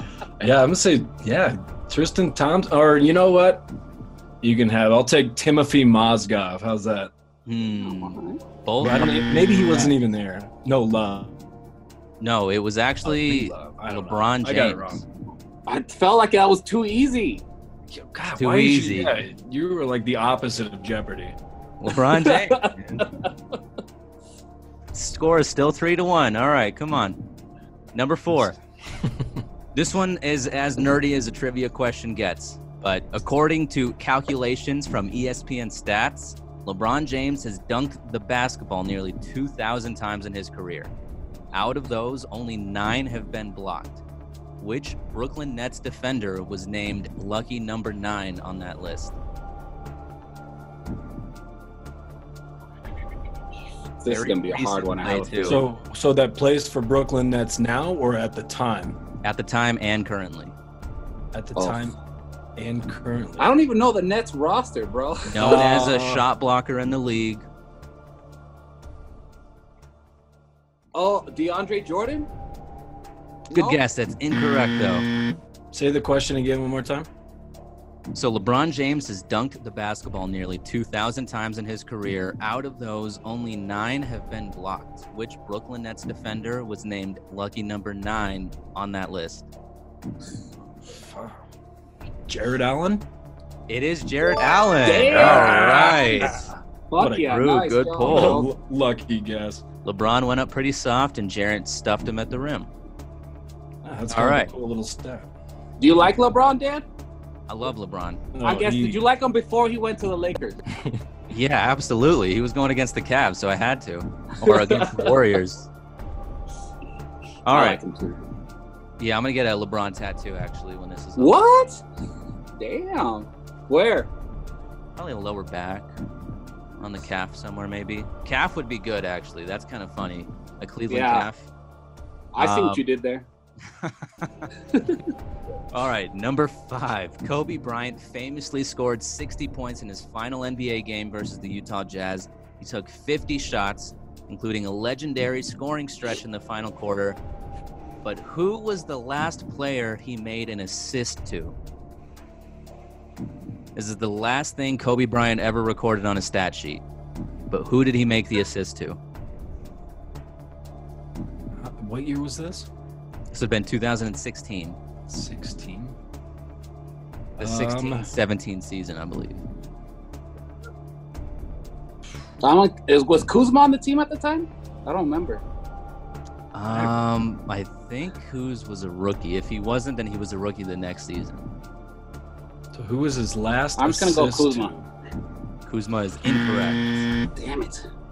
yeah, I'm gonna say yeah, Tristan Thompson. Or you know what? You can have. I'll take Timothy Mozgov. How's that? Hmm. Both? I don't, even- maybe he wasn't even there. No love. No, it was actually Love. I don't know. LeBron James. I got it wrong. I felt like that was too easy. God, Too why did easy. You, yeah, you were like the opposite of Jeopardy. LeBron James. Score is still three to one. All right, come on. Number four. this one is as nerdy as a trivia question gets, but according to calculations from E ESPN stats, LeBron James has dunked the basketball nearly 2,000 times in his career. Out of those, only nine have been blocked. Which Brooklyn Nets defender was named lucky number nine on that list? This is Very gonna be a hard recent one. I play, have a too. feeling. So, so that plays for Brooklyn Nets now or at the time? At the time and currently. At the Oh. time, and currently. I don't even know the Nets roster, bro. known as a Uh, shot blocker in the league. Oh, DeAndre Jordan. Good No? guess. That's incorrect, though. Say the question again one more time. So LeBron James has dunked the basketball nearly 2,000 times in his career. Out of those, only nine have been blocked. Which Brooklyn Nets defender was named lucky number nine on that list? Jared Allen. It is Jared Allen. Damn. All right. What Fuck a yeah, rude, nice, good job, pull. bro. L- lucky guess. LeBron went up pretty soft, and Jared stuffed him at the rim. Ah, That's All kind of a right. cool little stat. Do you like LeBron, Dan? I love LeBron. I No, guess. he- Did you like him before he went to the Lakers? Yeah, absolutely. He was going against the Cavs, so I had to. Or against the Warriors. All I right. like him too. Yeah, I'm gonna get a LeBron tattoo actually when this is over. What? Damn. Where? probably a lower back on the calf somewhere maybe. Calf would be good actually. That's kind of funny. A Cleveland Yeah. calf. I see Um, what you did there. All right, number five. Kobe Bryant famously scored 60 points in his final NBA game versus the Utah Jazz. He took 50 shots, including a legendary scoring stretch in the final quarter. But who was the last player he made an assist to? This is the last thing Kobe Bryant ever recorded on a stat sheet. But who did he make the assist to? Uh, What year was this? This would have been 2016, 16. the 16 Um, 17 season, I believe. I don't. Is, was Kuzma on the team at the time? I don't remember. Um, I think Kuz was a rookie. If he wasn't, then he was a rookie the next season. So who was his last? I'm just gonna go assist? Kuzma. Kuzma is Mm. incorrect. Damn it!